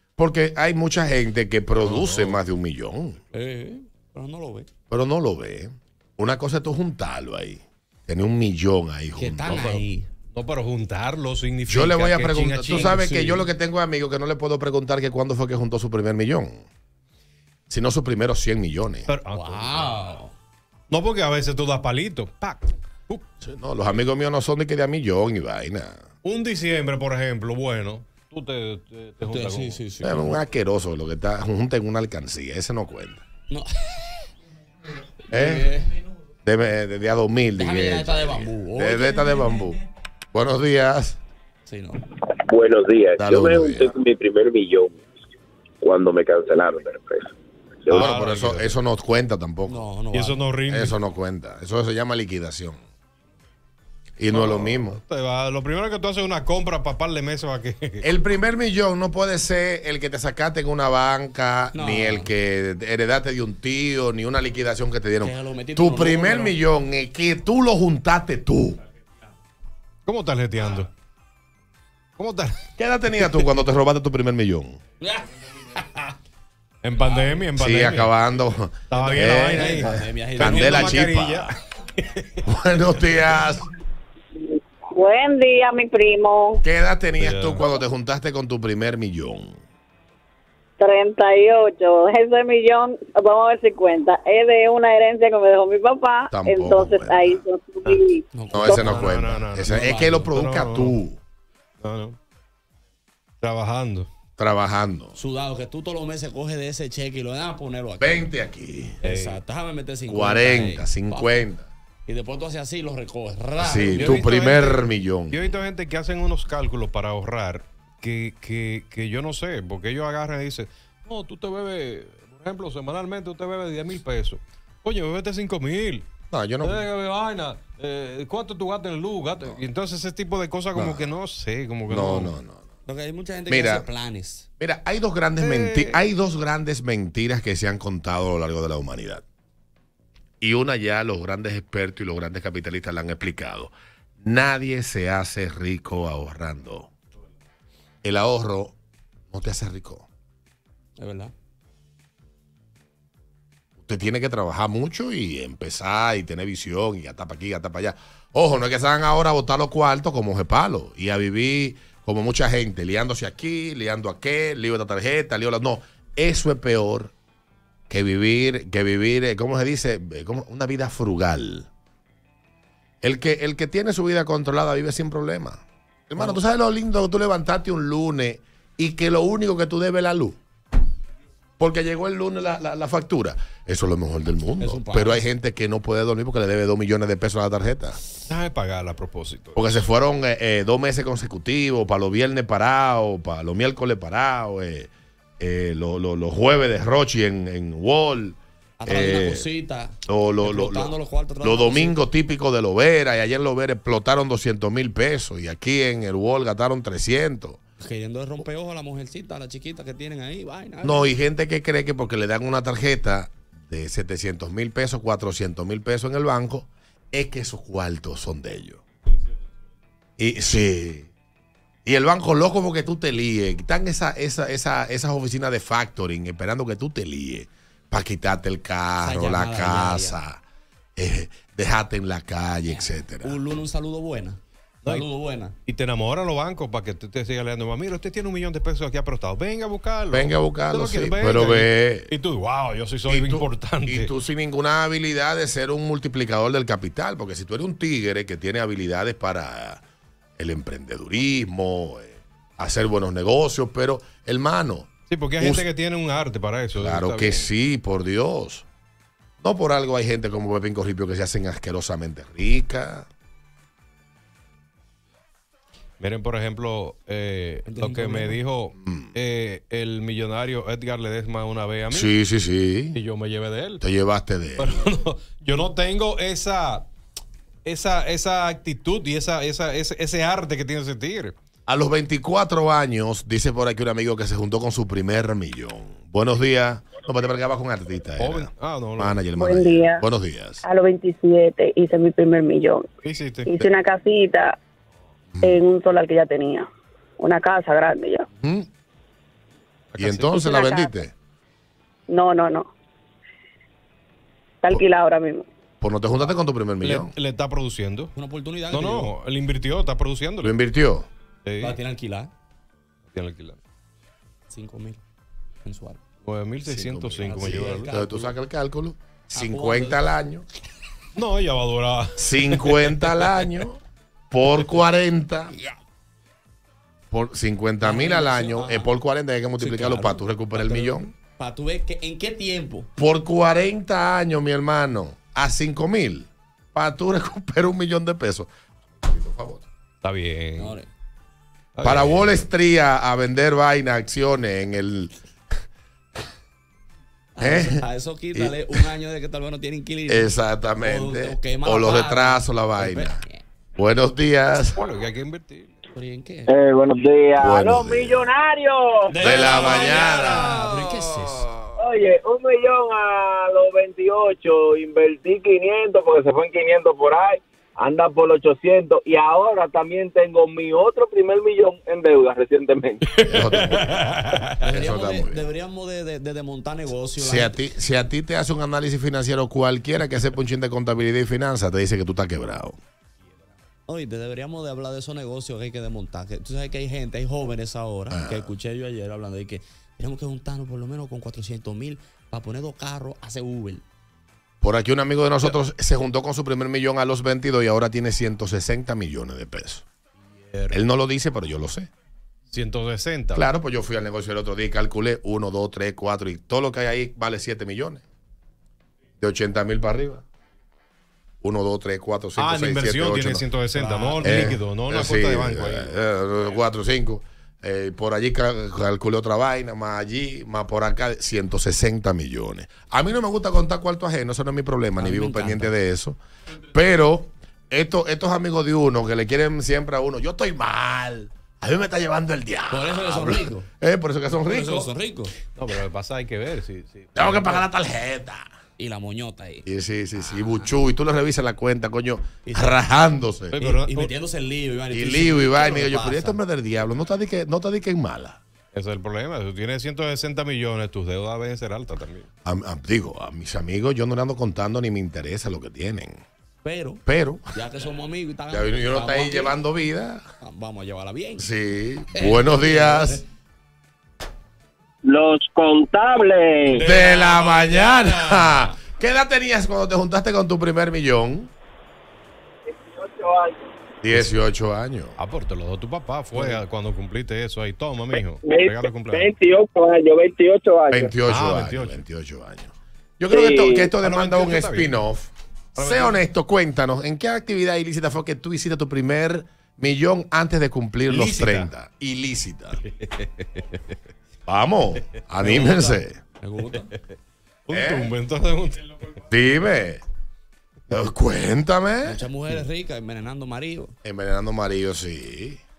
Porque hay mucha gente que produce más de un millón, Eh, pero no lo ve. pero no lo ve. Una cosa es tú juntarlo ahí. Tener un millón ahí junto. están ahí. No, pero juntarlo significa. Yo le voy a que preguntar. a Tú sabes que yo lo que tengo es amigos que no le puedo preguntar que cuándo fue que juntó su primer millón. Sino sus primeros 100 millones. Pero- ah, Wow. No, porque a veces tú das palitos. ¡pac! no, los amigos míos no son de que de a millón y vaina. Un diciembre, por ejemplo, bueno, tú te, te, te juntas Sí, con- sí, sí. Es un asqueroso lo que está junta en una alcancía. Ese no cuenta. No. ¿Eh? De, de, de a 2000. Déjame dije, esta de bambú. De, de esta de bambú. Buenos días. Sí, no. Buenos días. Dale, Yo me junté con mi primer millón cuando me cancelaron la empresa. Yo- bueno, Ah, por no, eso, eso no cuenta tampoco. No, no. Y eso vale. no rinde. Eso no cuenta. Eso se llama liquidación. Y no, es lo mismo. Te va- lo primero que tú haces es una compra para par de meses para que. El primer millón no puede ser el que te sacaste en una banca, No. ni el que heredaste de un tío, ni una liquidación que te dieron. Que Tu primer números. millón es que tú lo juntaste tú. ¿Cómo tarjeteando? ¿Cómo tal? ¿Qué edad tenías tú cuando te robaste tu primer millón? En pandemia, en Sí, pandemia. acabando. Estaba bien la Eh, vaina ahí. Pandemia, sí. Candela chipa. Buenos días. Buen día, mi primo. ¿Qué edad tenías tú cuando te juntaste con tu primer millón? 38. Ese millón, vamos a ver si cuenta. Es de una herencia que me dejó mi papá. Tampoco entonces cuenta. ahí yo subí. No, No, ese no, No, no, cuenta. no, no, Ese- no, es no, que lo no. tú, No, no. Trabajando. trabajando. Sudado, que tú todos los meses coges de ese cheque y lo das a ponerlo aquí. 20 aquí, Exacto. Déjame meter 50. 40, ahí. 50. Y después tú haces así y lo recoges. Sí, Yo tu primer gente- millón. Yo he visto gente que hacen unos cálculos para ahorrar que, que, que yo no sé, porque ellos agarran y dicen, no, tú te bebes, por ejemplo, semanalmente usted bebe 10 mil pesos. Coño, bebete 5 mil. No, yo no. Eh, vaina, eh, ¿Cuánto tú gastas en luz? Y entonces ese tipo de cosas como No. que no sé, como que No, no. no, no. Porque hay mucha gente Mira. que hace planes. Mira, hay dos grandes Eh. menti- hay dos grandes mentiras que se han contado a lo largo de la humanidad. Y una ya los grandes expertos y los grandes capitalistas la han explicado. Nadie se hace rico ahorrando. El ahorro no te hace rico. Es verdad. Usted tiene que trabajar mucho y empezar y tener visión y hasta para aquí, hasta para allá. Ojo, no es que se van ahora a botar los cuartos como palo y a vivir como mucha gente, liándose aquí, liando aquel, lío esta tarjeta, lío la... No, eso es peor que vivir, que vivir, eh, ¿cómo se dice? Eh, como Una vida frugal. El que, el que tiene su vida controlada vive sin problema. Hermano, ¿tú sabes lo lindo que tú levantaste un lunes y que lo único que tú debes es la luz? Porque llegó el lunes la, la- la factura. Eso es lo mejor del mundo. Pero hay gente que no puede dormir porque le debe dos millones de pesos a la tarjeta. Déjame pagarla a propósito. Porque se fueron eh, eh, dos meses consecutivos, para los viernes parados, para los miércoles parados, eh, eh, lo- lo- los jueves de Rochi en, en Wall. Atrás de una eh, cosita. o lo- los cuartos los domingos típicos de Lovera, y ayer en Lovera explotaron 200 mil pesos, y aquí en el Wall gastaron 300. Queriendo de rompeojo a la mujercita, a la chiquita que tienen ahí, vaina. No, y gente que cree que porque le dan una tarjeta de 700 mil pesos, 400 mil pesos en el banco, es que esos cuartos son de ellos. Y sí. Y el banco loco porque tú te líes. Están esa, esa, esa, esas oficinas de factoring esperando que tú te líes para quitarte el carro, la casa, eh, dejarte en la calle, etcétera. Un lunes, un saludo buena. Saludo buena. Y te enamoran los bancos para que tú te sigas leyendo. Mira, usted tiene un millón de pesos aquí apretados. Venga a buscarlo. Venga a buscarlo, sí, pero ve- Y, y tú, wow, yo sí soy y tú, importante. y tú sin ninguna habilidad de ser un multiplicador del capital, porque si tú eres un tigre que tiene habilidades para el emprendedurismo, eh, hacer buenos negocios, pero hermano, sí, porque hay gente que tiene un arte para eso. claro que bien. sí, por Dios. No por algo hay gente como Pepín Corripio que se hacen asquerosamente rica. Miren, por ejemplo, eh, lo que me dijo eh, el millonario Edgar Ledesma una vez a mí. Mm. Sí, sí, sí. Y yo me llevé de él. Te llevaste de él. Pero no, yo no tengo esa, esa, esa actitud y esa, esa, ese, ese arte que tiene ese tigre. A los 24 años, dice por aquí un amigo que se juntó con su primer millón. Buenos días. No, pero te marcaba con artista. era. Joven. Ah, no, no. Manager, Buen manager. día. Buenos días. A los 27 hice mi primer millón. ¿Qué hiciste? Hice una casita en un solar que ya tenía. Una casa grande ya. ¿Mm? Y entonces la vendiste. No, no, no. Está alquilada ahora mismo. Pues no te juntaste con tu primer Le, millón. le está produciendo. Una oportunidad. No, que no, él invirtió, está produciendo. Lo invirtió. yo- La tiene alquilar. Tiene alquilar. 5 mil mensual. 9.605 me lleva la. Entonces tú sacas el cálculo. 50 al año. No, ella va a durar. 50 al año. Por 40. Por 50 mil al año. Eh, por 40 hay que multiplicarlo claro. para tú recuperar el millón. Para tú ver que, en qué tiempo. Por 40 años, mi hermano. A 5 mil. Para tú recuperar un millón de pesos. Por favor. Está bien. Está Para bien. Wall Street a, a vender vaina, acciones en el. a, ¿Eh? eso, a eso quítale un año de que tal vez no tiene inquilino. Exactamente. O- o O la los retrasos, la vaina. Buenos días. Bueno, que hay que invertir. ¿Pero y en qué? Eh, buenos días. Buenos ¡Los días. millonarios! De la mañana. Ah, ¿Pero y qué es eso? Oye, un millón a los 28, invertí 500 porque se fue en 500 por ahí, anda por 800 y ahora también tengo mi otro primer millón en deuda recientemente. Eso está muy bien. Eso Deberíamos, está de, muy bien. deberíamos de, de- de desmontar negocios. Si a, ti, si a ti te hace un análisis financiero cualquiera que sepa un chin de contabilidad y finanzas, te dice que tú estás quebrado. Oye, deberíamos de hablar de esos negocios que hay que desmontar. Que tú sabes que hay gente, hay jóvenes ahora, Ah. que escuché yo ayer hablando de que tenemos que juntarnos por lo menos con 400 mil para poner dos carros, hacer Uber. Por aquí un amigo de nosotros se juntó con su primer millón a los 22 y ahora tiene 160 millones de pesos. Él no lo dice, pero yo lo sé. 160. Claro, pues yo fui al negocio el otro día y calculé 1, 2, 3, 4 y todo lo que hay ahí vale 7 millones. De 80 mil para arriba. 1, 2, 3, 4, 5, Ah, en 6, 7, inversión 8. tiene 160, no Eh, líquido, no una eh, cuenta sí, de banco ahí. eh, 4, 5. Por allí cal- calculé otra vaina, más allí, más por acá, 160 millones. A mí no me gusta contar cuarto ajeno, eso no es mi problema, A ni vivo pendiente de eso. Pero estos, estos amigos de uno que le quieren siempre a uno, yo estoy mal, a mí me está llevando el diablo. Por eso que son ricos. Eh, por eso que son Por eso ricos. que son ricos. No, pero lo que pasa hay que ver. Si, si- Tengo que pagar la tarjeta. Y la moñota ahí. Y sí, sí, sí. Y Buchú, y tú le revisas la cuenta, coño, rajándose. Pero- Y, y metiéndose el lío, Iván. Y lío y vaina. ¿qué Y yo, pero este hombre del diablo, no te dique, no te dique en mala. Ese es el problema. Si tú tienes 160 millones, tus deudas deben ser altas también. A- a- digo, a mis amigos yo no le ando contando ni me interesa lo que tienen. Pero, Pero, ya que somos amigos y están. ya yo no está aquí, llevando vida. Vamos a llevarla bien. Sí. Buenos días. Los contables. De la mañana. ¿Qué edad tenías cuando te juntaste con tu primer millón? 18 años. Ah, por te lo dio tu papá. Fue a- cuando cumpliste eso ahí. Toma, mijo. Ve- Regalo de cumpleaños. 28 años, 28 años. 28 Ah, años. 28. 28 años. Yo creo que Sí. esto, que esto demanda un 28 spin-off. Sé honesto, cuéntanos, ¿en qué actividad ilícita fue que tú hiciste tu primer millón antes de cumplir los Ilícita. 30? Ilícita. Vamos, anímense. Me gusta. Un ¿Eh? tumbe, entonces. un- Dime. Cuéntame. Muchas mujeres ricas envenenando marido. Envenenando marido, sí.